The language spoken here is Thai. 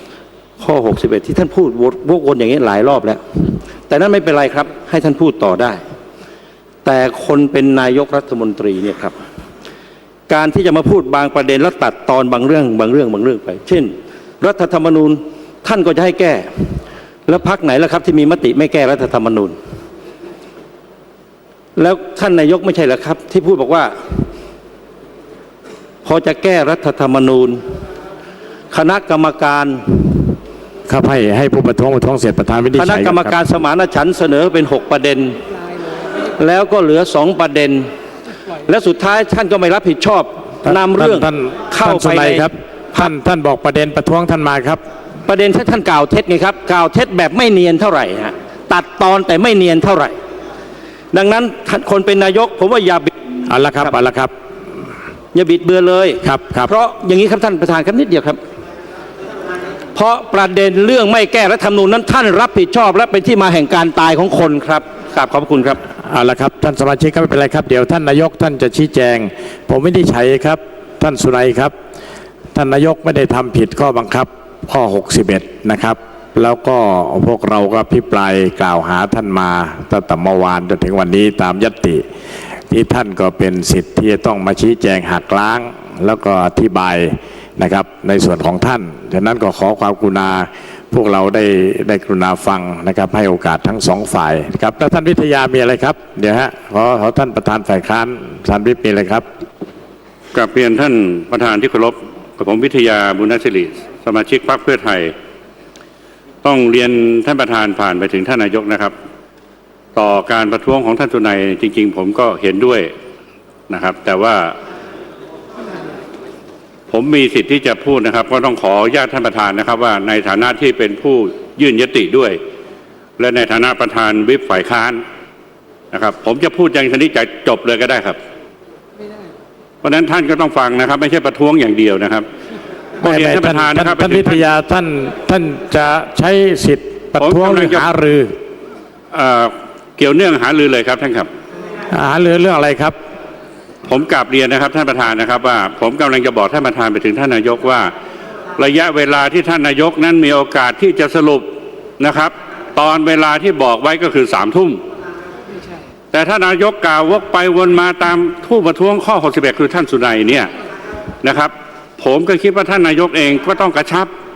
ข้อ 61 ที่ท่านพูดวกวกวนอย่างนี้หลายรอบแล้ว แต่นั้นไม่เป็นไรครับ ให้ท่านพูดต่อได้ แต่คนเป็นนายกรัฐมนตรีเนี่ยครับ การที่จะมาพูดบางประเด็นแล้วตัดตอนบางเรื่องบางเรื่องบางเรื่องไป เช่น รัฐธรรมนูญท่านก็จะให้แก้ แล้วพักไหนล่ะครับ ที่มีมติไม่แก้รัฐธรรมนูญ แล้วท่านนายกไม่ใช่หรอครับ ที่พูดบอกว่า พอจะแก้รัฐธรรมนูญ คณะกรรมการ ครับให้ให้ผู้ประท้วงประท้วงเสร็จประธานวินิจคฉัยณะกรรมการคบสมานฉันท์เสนอเป็น 6 ประเด็น แล้วก็เหลือสองประเด็น และสุดท้ายท่านก็ไม่รับผิดชอบท่านนำเรื่องท่านเข้าท่านสุไปนัในยครับ ท่านท่านบอกประเด็นประท้วงท่านมาครับ ประเด็นที่ท่านกล่าวเท็จไงครับกล่าวเท็จแบบไม่เนียนเท่าไหร่ฮะตัดตอนแต่ไม่เนียนเท่าไหร่ ดังนั้นท่านคนเป็นนายก ผมว่าอย่าบิดเอาละครับเอาละครับ อย่าบิดเบือนเลยครับครับ เพราะอย่างนี้ครับท่านประธานครับนิดเดียวครับ เพราะประเด็นเรื่องไม่แก้รัฐธรรมนูญนั้นท่านรับผิดชอบ และเป็นที่มาแห่งการตายของคนครับกราบขอบคุณครับเอาละครับท่านสมาชิกก็ไม่เป็นไรครับ เดี๋ยวท่านนายกท่านจะชี้แจง ผมไม่ได้ใช้ครับ ท่านสุนัยครับ ท่านนายกไม่ได้ทำผิดข้อบังคับข้อ 61 นะครับ แล้วก็พวกเราก็พิปรายกล่าวหาท่านมาตั้งแต่เมื่อวานจนถึงวันนี้ตามยตติ ที่ท่านก็เป็นสิทธิ์ที่จะต้องมาชี้แจงหักล้าง แล้วก็อธิบาย นะครับในส่วนของท่านฉะนั้นก็ขอความกรุณาพวกเราได้ได้กรุณาฟังนะครับ ให้โอกาสทั้งสองฝ่ายครับแล้วท่านวิทยามีอะไรครับเดี๋ยวฮะขอขอท่านประธานฝ่ายค้านท่านวิปมีอะไรครับกลับเรียนท่านประธานที่เคารพกับผมวิทยาบุญนศิริสมาชิกพรรคเพื่อไทย ต้องเรียนท่านประธานผ่านไปถึงท่านนายกนะครับ ต่อการประท้วงของท่านสุนัยจริง ๆ ผมก็เห็นด้วยนะครับ แต่ว่า ผมมีสิทธิ์ที่จะพูดนะครับ ก็ต้องขออนุญาตท่านประธานนะครับ ว่าในฐานะที่เป็นผู้ยื่นยติด้วย และในฐานะประธานวิปฝ่ายค้านนะครับ ผมจะพูดอย่างชนิดจะจบเลยก็ได้ครับเพราะฉะนั้นท่านก็ต้องฟังนะครับ ไม่ใช่ประท้วงอย่างเดียวนะครับก็เรียนท่านประธานนะครับท่านวิทยาท่านท่านจะใช้สิทธิ์ประท้วงหรือหารือเอ่อเกี่ยวเนื่องหารือเลยครับท่านครับ หารือเรื่องอะไรครับ ผมกลับเรียนนะครับท่านประธานนะครับว่า ผมกำลังจะบอกท่านประธานไปถึงท่านนายกว่า ระยะเวลาที่ท่านนายกนั้นมีโอกาสที่จะสรุปนะครับ ตอนเวลาที่บอกไว้ก็คือสามทุ่มแต่ท่านนายกกล่าววกไปวนมาตามผู้ประท้วงข้อ 61 คือท่านสุนัยเนี่ยนะครับ ผมก็คิดว่าท่านนายกเองก็ต้องกระชับ